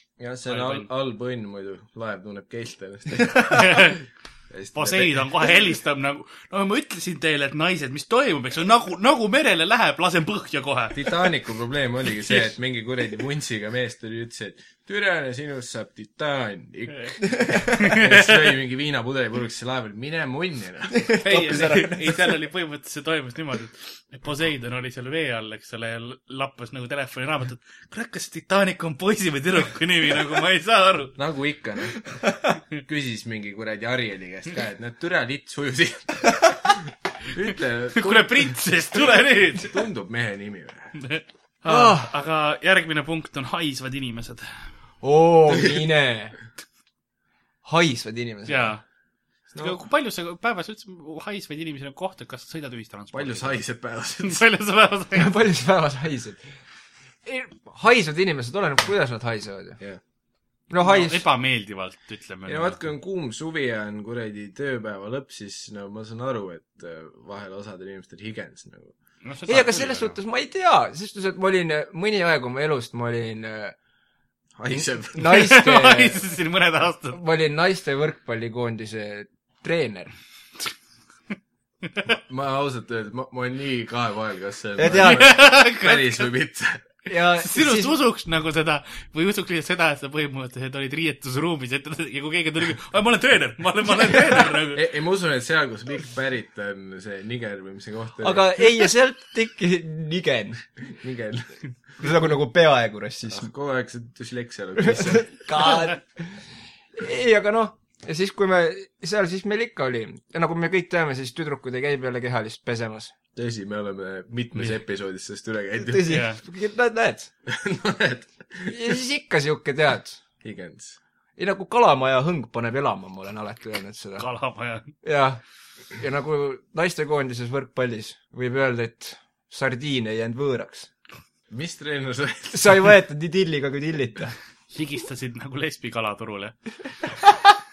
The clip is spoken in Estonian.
jah , see on Halb hal- õnn. , halb õnn muidu , laev tunneb keelt ennast . lüüa . Poseidon kohe helistab nagu , no ma ütlesin teile , et naised , mis toimub , eks ole , nagu , nagu merele läheb , lasen põhja kohe . Titanicu probleem oligi see , et mingi kuradi vuntsiga mees tuli ja ütles , et türane sinust saab Titanic . ja siis lõi mingi viinapudeli puruks ja laev oli mine munni noh . ei , Toppis ära. ei , seal oli põhimõtteliselt , see toimus niimoodi , et Poseidon oli seal vee all , eks ole , ja lappas nagu telefoniraamatut . kurat , kas Titanic on poisi või tüdruku nimi , nagu ma ei saa aru . nagu ikka noh . küsis mingi kuradi Arieli käest ka , et noh , türa lits ujusid . ütle , kuule , printsess , tule nüüd tundub mehe nimi või ? ah, . aga järgmine punkt on haisvad inimesed . oo , mine . haisvad inimesed . jaa . No. kui palju sa päevas üldse haisvaid inimesi nagu kohtad , kas sa sõidad palju ühistranspordiga ? saiseb päevas ? palju sa päevas haised ? palju sa päevas haised ? haisvad inimesed , oleneb , kuidas nad haisevad ju . ei no hais no, , ebameeldivalt , ütleme . no vaat , kui on kuum suvi ja on kuradi tööpäeva lõpp , siis no ma saan aru , et äh, vahel osadel eh, inimestel higens nagu . ei , aga selles . suhtes ma ei tea , selles suhtes , et ma olin äh, mõni aeg oma elust , ma olin äh, haiseb . ma naiste , haisesin mõned aastad . ma olin naiste võrkpallikoondise treener . ma ausalt öeldes , ma , ma olen nii kahe vahel , kas ja see tead , päris või mitte . ja sinust siis... siis , usuks nagu seda või usuks lihtsalt seda , et sa põhimõtteliselt olid riietusruumis , et ja kui keegi tuli , ma olen treener , ma olen , ma olen treener nagu . ei , ma usun , et seal , kus Mikk pärit on , see niger või mis see koht oli . aga ei , ja sealt tekkis nigen . niger . see on nagu , nagu peaaegu rassism . kogu aeg see düsleksia oli pisse . God . ei , aga noh , ja siis , kui me seal , siis meil ikka oli . ja nagu me kõik teame , siis tüdrukud ei käi peale kehalist pesemas . tõsi , me oleme mitmes episoodis sellest üle käinud . tõsi Jah. , näed , näed . näed , ja siis ikka sihuke , tead , Higgins . ei nagu kalamaja hõng paneb elama , ma olen alati öelnud seda . nagu kalamaja . jah , ja nagu naistekoondises võrkpallis võib öelda , et sardiin ei jäänud võõraks . mis treener sa oled ? sa ei võetud nii tilliga kui tillita . higistasid nagu lesbi kalaturule .